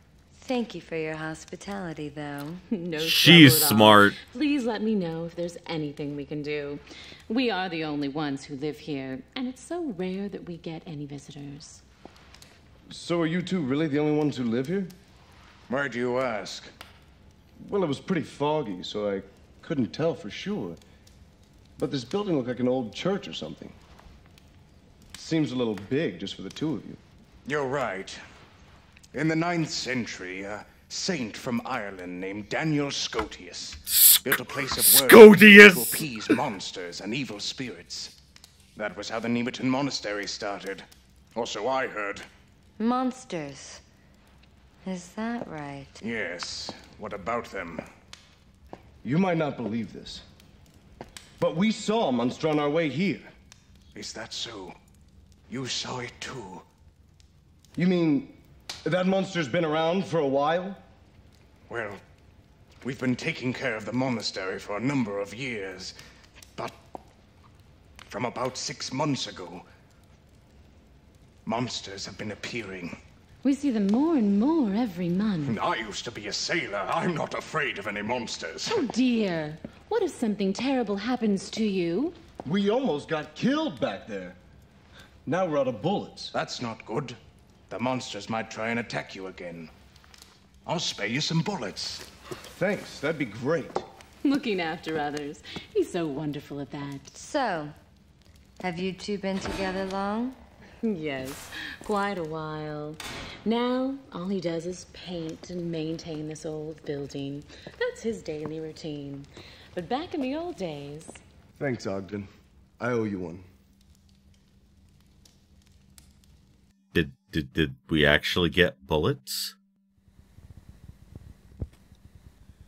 Thank you for your hospitality, though. no She's trouble all. smart. Please let me know if there's anything we can do. We are the only ones who live here, and it's so rare that we get any visitors. So are you two really the only ones who live here? Why do you ask? Well, it was pretty foggy, so I couldn't tell for sure. But this building looked like an old church or something. Seems a little big just for the two of you. You're right. In the ninth century, a saint from Ireland named Daniel Scotius built a place of worship to appease monsters and evil spirits. That was how the Nemeton Monastery started. Or so I heard. Monsters. Is that right? Yes. What about them? You might not believe this, but we saw a monster on our way here. Is that so? You saw it too. You mean that monster's been around for a while? Well, we've been taking care of the monastery for a number of years, but from about six months ago, monsters have been appearing. We see them more and more every month. I used to be a sailor. I'm not afraid of any monsters. Oh dear. What if something terrible happens to you? We almost got killed back there. Now we're out of bullets. That's not good. The monsters might try and attack you again. I'll spare you some bullets. Thanks, that'd be great. Looking after others. He's so wonderful at that. So, have you two been together long? Yes, quite a while. Now, all he does is paint and maintain this old building. That's his daily routine. But back in the old days, Thanks, Ogden. I owe you one. did did did we actually get bullets?